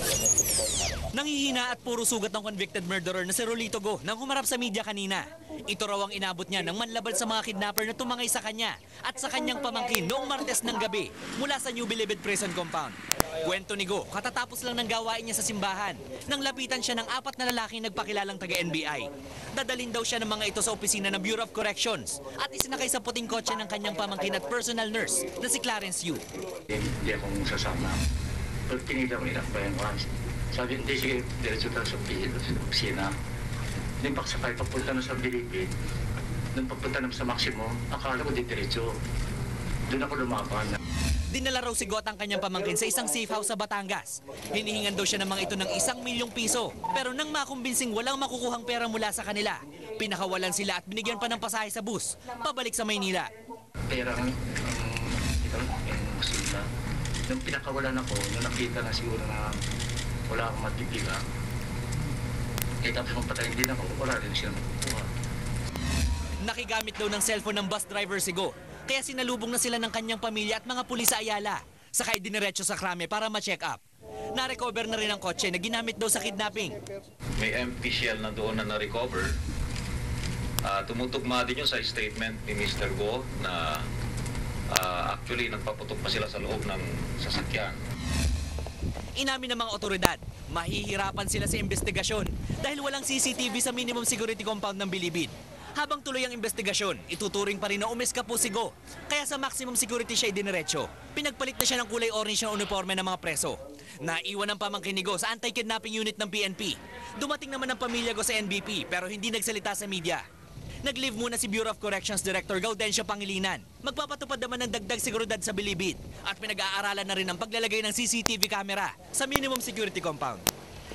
Nangihina at puro sugat ng convicted murderer na si Rolito Go nang humarap sa media kanina. Ito raw ang inabot niya ng manlabal sa mga kidnapper na tumangay sa kanya at sa kanyang pamangkin noong Martes ng gabi mula sa New Bilibid Prison Compound. Kwento ni Go, katatapos lang ng gawain niya sa simbahan nang lapitan siya ng apat na lalaking nagpakilalang taga-NBI. Dadalin daw siya ng mga ito sa opisina ng Bureau of Corrections at isinakay sa puting kotse ng kanyang pamangkin at personal nurse na si Clarence Yu. hindi akong sasama. Mo ilang pa yung once. Sabi, hindi, sige, diretso tayo sa pi- sa opisina. Nung pagsakay, papunta na sa Bilibid. Nung papunta na sa Maximo, akala ko di diretso. Doon ako lumaban. Dinala raw si Got ang kanyang pamangkin sa isang safe house sa Batangas. Hinihingan daw siya ng mga ito ng isang milyong piso. Pero nang makumbinsing walang makukuhang pera mula sa kanila, pinakawalan sila at binigyan pa ng pasahe sa bus, pabalik sa Maynila. Pera ang, ang, musila. Nung pinakawalan ako, nung nakita na siguro na wala akong matipila, eh tapos kung patayin din ako, wala rin siya makukuha. Nakigamit daw ng cellphone ng bus driver si Go. Kaya sinalubong na sila ng kanyang pamilya at mga pulis sa Ayala. Sakay diniretso sa krame para ma-check up. Na-recover na rin ang kotse na ginamit daw sa kidnapping. may empty shell na doon na na-recover. Ah, tumutugma din yun sa statement ni Mr. Go na actually nagpaputok pa sila sa loob ng sasakyan. Inamin ng mga otoridad, mahihirapan sila sa investigasyon dahil walang CCTV sa minimum security compound ng Bilibid. Habang tuloy ang investigasyon, ituturing pa rin na umiska po si Go. Kaya sa maximum security siya idiniretso. Pinagpalit na siya ng kulay orange na uniforme ng mga preso. Naiwan ang pamangkin ni Go sa anti-kidnapping unit ng PNP. Dumating naman ang pamilya Go sa NBP pero hindi nagsalita sa media. Nag-leave muna si Bureau of Corrections Director Gaudencio Pangilinan. Magpapatupad naman ng dagdag seguridad sa Bilibid at pinag-aaralan na rin ang paglalagay ng CCTV camera sa minimum security compound.